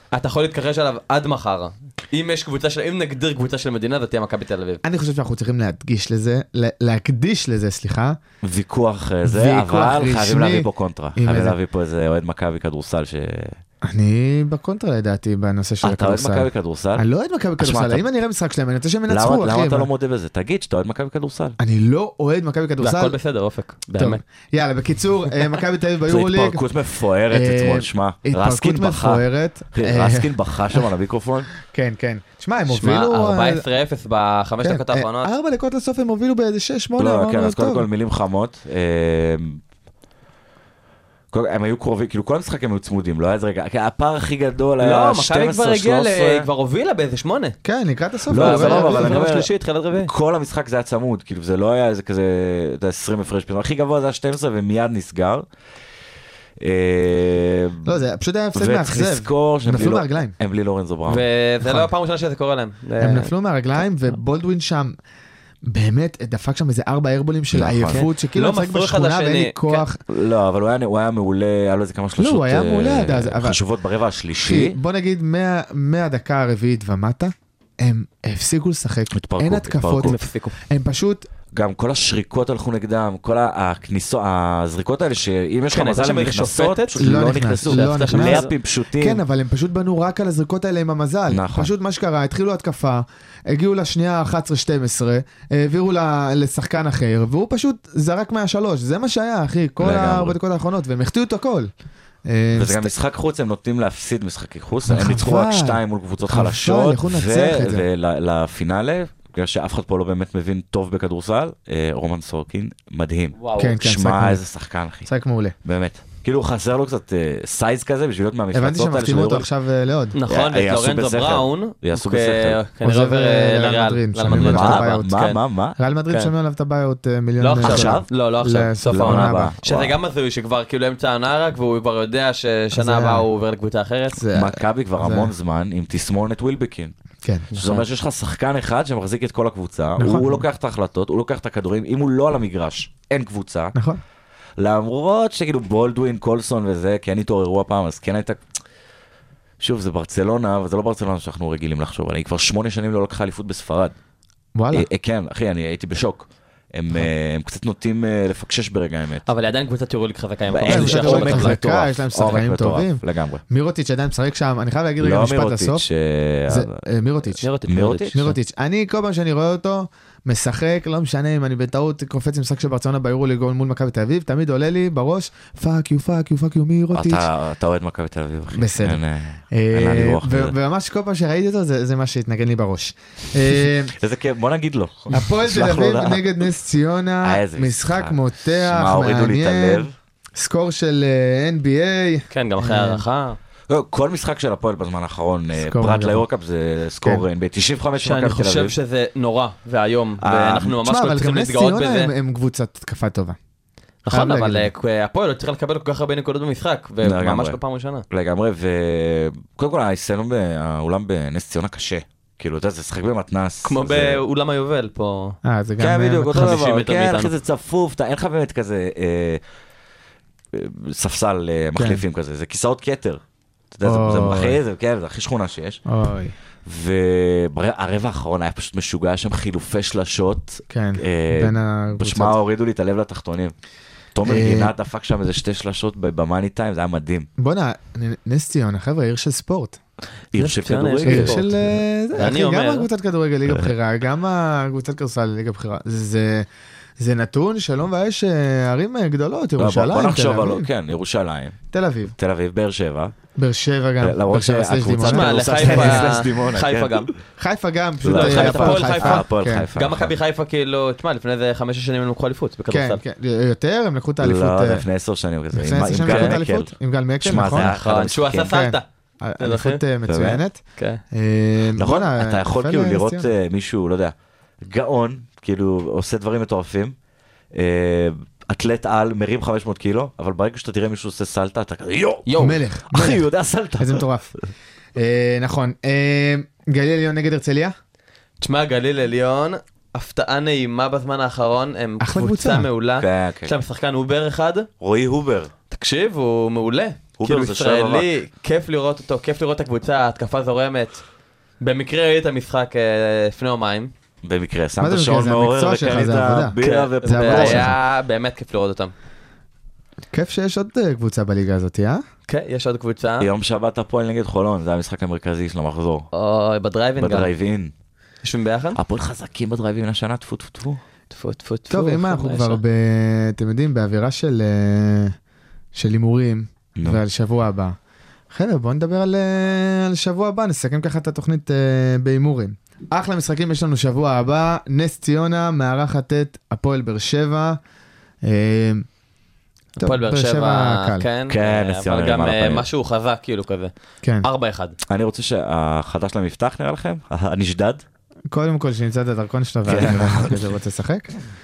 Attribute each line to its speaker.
Speaker 1: אתה יכול להתכחש עליו עד מחר. אם יש קבוצה של, אם נגדיר קבוצה של מדינה, זאת תהיה מכבי תל אביב.
Speaker 2: אני חושב שאנחנו צריכים להדגיש לזה, לה- להקדיש לזה, סליחה,
Speaker 3: ויכוח אה, זה,
Speaker 2: ויכוח
Speaker 3: אבל
Speaker 2: רשמי.
Speaker 3: חייבים להביא פה קונטרה.
Speaker 2: עם
Speaker 3: חייבים
Speaker 2: איזה-
Speaker 3: להביא פה איזה אוהד מכבי כדורסל ש... אה,
Speaker 2: אני בקונטרה לדעתי בנושא של
Speaker 3: אתה אוהד
Speaker 2: הכדורסל.
Speaker 3: מכבי כדורסל?
Speaker 2: אני לא אוהד מכבי
Speaker 3: שמע,
Speaker 2: כדורסל,
Speaker 3: אתה-
Speaker 2: אם אני אראה משחק שלהם אני רוצה שהם
Speaker 3: למה-
Speaker 2: ינצחו,
Speaker 3: למה
Speaker 2: אחי.
Speaker 3: אתה
Speaker 2: אבל-
Speaker 3: לא מודה בזה? תגיד שאתה אוהד מכבי כדורסל.
Speaker 2: אני לא אוהד מכבי כדורסל.
Speaker 1: והכל בסדר, אופק.
Speaker 2: טוב,
Speaker 1: באמת.
Speaker 2: יאללה, בקיצור, אה, מכבי תל אביב
Speaker 3: זו
Speaker 2: ביורוליג.
Speaker 3: התפרקות מפוארת
Speaker 2: אה,
Speaker 3: אתמול, שמע.
Speaker 2: התפרקות
Speaker 3: רסקין בכה.
Speaker 2: מפוארת.
Speaker 3: אחי,
Speaker 2: אה,
Speaker 3: רסקין בכה שם על המיקרופון.
Speaker 2: כן, כן. שמע, הם
Speaker 1: שמע,
Speaker 2: הובילו... אה,
Speaker 1: 14-0 בחמש
Speaker 2: כן,
Speaker 1: דקות
Speaker 2: אה,
Speaker 1: האחרונות.
Speaker 2: ארבע דקות לסוף הם הובילו באיזה שש, שמונה,
Speaker 3: לא, כן,
Speaker 2: אמרנו,
Speaker 3: אז קודם
Speaker 2: טוב.
Speaker 3: כל מילים חמות. אה, כל- הם היו קרובים, כאילו כל המשחק הם היו צמודים, לא היה איזה רגע, כי הפער הכי
Speaker 2: אה,
Speaker 3: גדול היה
Speaker 1: לא, מכבי כבר הגיעה, ל- היא
Speaker 3: 12-13.
Speaker 1: כבר הובילה באיזה שמונה.
Speaker 2: כן, לקראת הסוף.
Speaker 3: לא,
Speaker 2: אבל-
Speaker 3: סבבה, אבל
Speaker 1: זה
Speaker 3: אני
Speaker 1: רבע
Speaker 3: אומר-
Speaker 1: שלישי, תחילת רביעי.
Speaker 3: כל המשחק זה היה צמוד, כאילו זה לא היה איזה כזה, אתה יודע, 20 הפרש, פתאום. הכי גבוה זה היה 12 ומיד נסגר. אה,
Speaker 2: לא, זה פשוט היה הפסד
Speaker 3: וצריך
Speaker 2: מאכזב.
Speaker 3: לזכור שהם לא- בלי
Speaker 2: נפלו
Speaker 3: לור-
Speaker 2: מהרגליים.
Speaker 3: הם בלי לורנזו בראון.
Speaker 1: וזה
Speaker 2: נכון.
Speaker 1: לא הפעם הראשונה שזה קורה להם.
Speaker 3: אה.
Speaker 2: הם נפלו מהרגליים, ובולדווין שם, באמת, דפק שם איזה ארבע איירבולים של
Speaker 3: נכון.
Speaker 2: עייפות,
Speaker 1: לא
Speaker 2: שכאילו הוא משחק
Speaker 1: מסרו אחד
Speaker 2: בשכונה ואין לי
Speaker 1: לשני.
Speaker 2: כוח.
Speaker 3: לא, אבל הוא היה- הוא היה מעולה, היה לו איזה כמה שלושות
Speaker 2: לא, הוא היה
Speaker 3: אה,
Speaker 2: מעולה עד אז, אבל-
Speaker 3: חשובות ברבע השלישי.
Speaker 2: כי בוא נגיד מה- מהדקה הרביעית ומטה, הם הפסיקו לשחק,
Speaker 3: התפרקו,
Speaker 2: אין התקפות,
Speaker 3: התפרקו.
Speaker 1: הם הפסיקו.
Speaker 2: הם פשוט,
Speaker 3: גם כל השריקות הלכו נגדם, כל ה- הכניסות, הזריקות האלה, שאם יש לך
Speaker 1: כן, הייתה
Speaker 3: מזל
Speaker 1: שם
Speaker 3: הן
Speaker 1: איזה
Speaker 3: נכנסות,
Speaker 1: שופטת?
Speaker 3: פשוט
Speaker 2: לא
Speaker 3: לא
Speaker 2: נכנס,
Speaker 3: נכנסו.
Speaker 2: לא נכנס.
Speaker 3: לאפים פשוטים.
Speaker 2: כן, אבל הם פשוט בנו רק על הזריקות האלה עם המזל.
Speaker 3: נכון.
Speaker 2: פשוט מה שקרה, התחילו התקפה, הגיעו לשנייה 11-12, העבירו ל- לשחקן אחר, והוא פשוט זרק מהשלוש, זה מה שהיה, אחי, כל
Speaker 3: לגמרי.
Speaker 2: הארבע דקות האחרונות, והם החטיאו את הכל. אה,
Speaker 3: וזה גם משחק חוץ, הם נוטים להפסיד משחקי חוץ,
Speaker 2: אבל
Speaker 3: הם ניצחו
Speaker 2: חבל.
Speaker 3: רק שתיים מול קבוצות
Speaker 2: חבל,
Speaker 3: חלשות,
Speaker 2: יכלו לנצח את זה.
Speaker 3: ולפינאלה, בגלל שאף אחד פה לא באמת מבין טוב בכדורסל, אה, רומן סורקין מדהים.
Speaker 1: וואו.
Speaker 2: כן, כן, שחק
Speaker 3: שמע
Speaker 2: מעולה.
Speaker 3: איזה שחקן אחי,
Speaker 2: משחק מעולה.
Speaker 3: באמת. כאילו חסר לו קצת אה, סייז כזה בשביל להיות
Speaker 2: הבנתי
Speaker 3: מהמפלצות
Speaker 2: שהם
Speaker 3: האלה של
Speaker 2: החתימו אותו
Speaker 3: היורוליג.
Speaker 2: עכשיו אה, לעוד.
Speaker 1: נכון, ואת
Speaker 3: יעשו
Speaker 1: לורנזו
Speaker 3: בשכל.
Speaker 1: בראון,
Speaker 3: יעשו
Speaker 1: הוא כ-
Speaker 3: בשכל.
Speaker 1: כנראה
Speaker 2: עוזב, אה,
Speaker 1: עובר לריאל,
Speaker 2: לריאל מדריד,
Speaker 1: לריאל
Speaker 2: שמים
Speaker 1: מדריד,
Speaker 2: עליו
Speaker 1: שנה
Speaker 2: את
Speaker 1: הבאה.
Speaker 2: הבעיות.
Speaker 3: מה,
Speaker 1: כן.
Speaker 3: מה, מה?
Speaker 2: ריאל מדריד
Speaker 1: כן.
Speaker 2: משלמים עליו את הבעיות אה, מיליון
Speaker 1: לא
Speaker 2: אה,
Speaker 1: עכשיו,
Speaker 3: עכשיו?
Speaker 1: לא, לא עכשיו,
Speaker 2: לסוף
Speaker 1: סוף
Speaker 2: העונה
Speaker 1: העונה
Speaker 2: הבאה.
Speaker 1: הבאה. שזה
Speaker 3: וואו.
Speaker 1: גם הזוי שכבר כאילו אמצע העונה רק, והוא כבר יודע
Speaker 2: זה-
Speaker 1: ששנה הבאה הוא עובר לקבוצה אחרת.
Speaker 2: זה-
Speaker 3: מכבי כבר
Speaker 2: זה-
Speaker 3: המון זמן עם תסמונת ווילבקין.
Speaker 2: כן.
Speaker 3: שזה אומר שיש לך שחקן אחד שמחזיק את כל הקבוצה,
Speaker 2: נכון.
Speaker 3: הוא הוא לוקח את ההחלטות, הוא לוקח את הכדורים, אם הוא לא על המגרש, אין קבוצה.
Speaker 2: נכון.
Speaker 3: למרות שכאילו בולדווין, קולסון וזה, כן התעוררו הפעם, אז כן הייתה... שוב, זה ברצלונה, אבל זה לא ברצלונה שאנחנו רגילים לחשוב עליה. היא כבר שמונה שנים לא לקחה אליפות בספרד.
Speaker 2: וואלה.
Speaker 3: אה, אה, כן, אחי, אני הייתי בשוק.
Speaker 2: נכון.
Speaker 3: הם אה, הם קצת נוטים אה, לפקשש ברגע האמת.
Speaker 1: אבל היא עדיין קבוצת יורוליג חזקה עם
Speaker 2: אין
Speaker 1: הפועל.
Speaker 2: לי
Speaker 1: שיכול
Speaker 2: שערות
Speaker 1: להיות.
Speaker 2: חזקה, יש להם שחקנים טובים.
Speaker 3: לגמרי.
Speaker 2: מירוטיץ' עדיין משחק שם, אני חייב להגיד רגע
Speaker 3: לא
Speaker 2: משפט לסוף.
Speaker 3: מירוטיץ'. אה,
Speaker 2: זה- אה, מירוטיץ'.
Speaker 1: מירוטיץ'.
Speaker 3: מירוטיץ'.
Speaker 2: מירוטיץ', אני כל פעם שאני רואה אותו, משחק, לא משנה אם אני בטעות קופץ עם שק של ברצלונה ביורוליג או מול מכבי תל אביב, תמיד עולה לי בראש, פאק יו, פאק יו, פאק יו, מירוטיץ'.
Speaker 3: אתה אתה אוהד מכבי תל אביב, אחי.
Speaker 2: בסדר.
Speaker 3: אין, אה, אין על
Speaker 2: אה,
Speaker 3: לי רוח
Speaker 2: ו-
Speaker 3: מזה.
Speaker 2: וממש כל פעם שראיתי אותו זה זה מה שהתנגן לי בראש. אה,
Speaker 3: איזה כיף, בוא נגיד לו.
Speaker 2: הפועל תל
Speaker 3: שלח לו
Speaker 2: אביב
Speaker 3: הודעה.
Speaker 2: נגד נס ציונה,
Speaker 3: אה, איזה
Speaker 2: משחק מותח,
Speaker 3: שמע, הורידו לי את
Speaker 2: מעניין,
Speaker 3: הלב.
Speaker 2: סקור של אה, NBA,
Speaker 1: כן, גם אחרי
Speaker 2: אה.
Speaker 1: הערכה.
Speaker 3: לא, כל משחק של הפועל בזמן האחרון, אה,
Speaker 2: סקור
Speaker 3: פרט
Speaker 2: גדול.
Speaker 3: ליורקאפ זה סקור אה,
Speaker 2: כן.
Speaker 3: NBA, 95
Speaker 1: שאני
Speaker 3: מכבי תל
Speaker 1: חושב
Speaker 3: אביב.
Speaker 1: שזה נורא ואיום,
Speaker 3: אה,
Speaker 1: ואנחנו ממש
Speaker 2: תשמע,
Speaker 1: לא
Speaker 2: אבל
Speaker 1: צריכים
Speaker 2: גם נס
Speaker 1: להתגאות
Speaker 2: ציונה
Speaker 1: בזה.
Speaker 2: הם- הם קבוצת התקפה טובה.
Speaker 1: נכון,
Speaker 2: חייב
Speaker 1: אבל
Speaker 2: להגיד.
Speaker 1: אה, הפועל לא צריכה לקבל כל כך הרבה נקודות במשחק, וממש
Speaker 3: לגמרי.
Speaker 1: לא פעם ראשונה.
Speaker 3: לגמרי, וקודם כל האיסטדיון ב- האולם בנס ציונה קשה. כאילו, אתה יודע, זה שחק במתנס.
Speaker 1: כמו
Speaker 3: זה-
Speaker 1: באולם היובל פה.
Speaker 2: אה, זה גם...
Speaker 3: כן,
Speaker 2: אה,
Speaker 3: בדיוק,
Speaker 2: מכבי.
Speaker 3: אותו
Speaker 1: 50
Speaker 3: דבר.
Speaker 1: מטר
Speaker 3: כן,
Speaker 1: מאיתנו.
Speaker 3: אחי, זה צפוף, אתה- אין לך באמת כזה אה, אה, ספסל אה, מחליפים כזה, זה כיסאות כתר. אתה יודע, זה- זה
Speaker 2: כן. אוי.
Speaker 3: אחי, זה כן, זה הכי שכונה שיש.
Speaker 2: אוי,
Speaker 3: והרבע האחרון היה פשוט משוגע, היה שם חילופי שלשות.
Speaker 2: כן,
Speaker 3: אה,
Speaker 2: בין הקבוצות.
Speaker 3: בשמע הורידו לי את הלב לתחתונים. תומר
Speaker 2: אה,
Speaker 3: גינת דפק שם איזה שתי שלשות ב- במאני טיים, זה היה מדהים.
Speaker 2: בואנה, נ- נס ציונה, חבר'ה, עיר של ספורט.
Speaker 3: עיר
Speaker 1: נס
Speaker 3: של
Speaker 1: ציונה יש
Speaker 3: כדורגל.
Speaker 2: עיר
Speaker 1: ספורט.
Speaker 2: של... אה, זה,
Speaker 1: אני
Speaker 2: אחי, גם
Speaker 1: אומר-
Speaker 2: הקבוצת כדורגל
Speaker 3: אה.
Speaker 2: ליגה בכירה, גם הקבוצת כדורסל ליגה בכירה. זה- זה נתון שלא מבייש אה, ערים אה, גדולות,
Speaker 3: לא, בוא-
Speaker 2: ירושלים,
Speaker 3: בוא
Speaker 2: תל
Speaker 3: נחשוב על...
Speaker 2: אביב.
Speaker 3: כן, ירושלים,
Speaker 2: תל אביב,
Speaker 3: תל אביב, באר שבע.
Speaker 2: באר שבע גם, באר
Speaker 3: למרות
Speaker 2: שבע סלש
Speaker 3: שהקבוצה
Speaker 2: דימונה.
Speaker 1: שמע,
Speaker 3: כדורסל
Speaker 1: לחיפה-
Speaker 3: סלש דימונה,
Speaker 1: חיפה
Speaker 3: כן.
Speaker 1: גם.
Speaker 2: חיפה גם, פשוט
Speaker 3: לא,
Speaker 2: אה,
Speaker 3: חיפה,
Speaker 1: הפועל חיפה.
Speaker 3: הפועל
Speaker 2: כן.
Speaker 3: חיפה.
Speaker 1: גם מכבי חיפה כאילו, תשמע, לפני איזה חמש שנים הם לקחו אליפות
Speaker 2: כן,
Speaker 1: בכדורסל.
Speaker 2: כן, יותר, הם לקחו את האליפות.
Speaker 3: לא,
Speaker 2: אה,
Speaker 3: לפני עשר שנים כזה,
Speaker 2: לפני
Speaker 3: עם-
Speaker 2: עשר
Speaker 3: עם
Speaker 2: שנים
Speaker 3: גל
Speaker 2: לקחו את
Speaker 3: מקל.
Speaker 2: האליפות? עם גל מקל,
Speaker 3: שמע, זה
Speaker 2: נכון?
Speaker 3: היה אחד
Speaker 1: נכון, שהוא
Speaker 3: המשחקים.
Speaker 1: עשה
Speaker 2: כן,
Speaker 1: סלטה.
Speaker 2: אליפות אה, מצוינת.
Speaker 1: כן.
Speaker 2: אה,
Speaker 3: נכון,
Speaker 2: בואנה,
Speaker 3: אתה יכול
Speaker 2: יפה
Speaker 3: כאילו
Speaker 2: לנס
Speaker 3: לראות
Speaker 2: ציונה.
Speaker 3: אה, מישהו, לא יודע, גאון, כאילו עושה דברים מטורפים, אה, אתלט על, מרים 500 קילו, אבל ברגע שאתה תראה מישהו עושה סלטה, אתה כזה יואו,
Speaker 1: יואו.
Speaker 2: מלך,
Speaker 3: אחי,
Speaker 2: מלך.
Speaker 3: הוא יודע סלטה.
Speaker 2: איזה מטורף. אה, נכון, אה, גליל עליון נגד הרצליה?
Speaker 1: תשמע, גליל עליון, הפתעה נעימה בזמן האחרון, הם
Speaker 2: אחלה
Speaker 1: קבוצה
Speaker 2: קבוצה.
Speaker 1: מעולה.
Speaker 3: כן, כן.
Speaker 1: יש להם שחקן אובר אחד,
Speaker 3: רועי הובר,
Speaker 1: תקשיב, הוא מעולה.
Speaker 3: אובר
Speaker 1: כאילו
Speaker 3: זה שער
Speaker 1: ישראלי, כיף לראות אותו, כיף לראות את הקבוצה, ההתקפה זורמת. במקרה ראיתי את המשחק אה, לפני יומיים.
Speaker 3: במקרה,
Speaker 2: מה
Speaker 3: שמת
Speaker 2: זה
Speaker 3: שעון
Speaker 2: במקרה? זה
Speaker 3: מעורר
Speaker 2: המקצוע שלך, זה עבודה.
Speaker 3: וקנית בירה
Speaker 1: כן,
Speaker 2: זה
Speaker 3: ופופקורן.
Speaker 2: עבודה שלך.
Speaker 1: והיה באמת כיף לראות אותם.
Speaker 2: כיף שיש עוד אה, קבוצה בליגה הזאת, אה?
Speaker 1: כן, יש עוד קבוצה.
Speaker 3: יום שבת הפועל נגד חולון, זה המשחק המרכזי של המחזור.
Speaker 1: אוי, בדרייבין גם.
Speaker 3: בדרייב אין.
Speaker 1: יושבים ביחד?
Speaker 2: אה.
Speaker 3: הפועל חזקים בדרייב אין השנה, טפו טפו טפו.
Speaker 1: טפו טפו טפו.
Speaker 2: טוב, אם אנחנו
Speaker 1: חבר'ה,
Speaker 2: כבר,
Speaker 1: יש-
Speaker 2: ב... אתם יודעים, באווירה של אה, של הימורים
Speaker 3: נו.
Speaker 2: ועל שבוע הבא. חבר'ה, בואו נדבר על, אה, על שבוע הבא, נסכם ככה את התוכנית אה, בהימורים. אחלה משחקים יש לנו שבוע הבא, נס ציונה מארחת את הפועל באר שבע. אה, טוב,
Speaker 1: הפועל באר שבע,
Speaker 2: קל.
Speaker 1: כן,
Speaker 3: כן,
Speaker 1: אה,
Speaker 3: נס ציונה
Speaker 1: אבל גם
Speaker 3: למעלה
Speaker 1: אה,
Speaker 3: פעמים.
Speaker 1: משהו חזק כאילו כזה,
Speaker 2: כן.
Speaker 1: 4-1.
Speaker 3: אני רוצה שהחדש להם יפתח נראה לכם, הנשדד,
Speaker 2: קודם כל שנמצא את הדרכון שלו ואז
Speaker 3: כן.
Speaker 2: נראה כזה רוצה לשחק.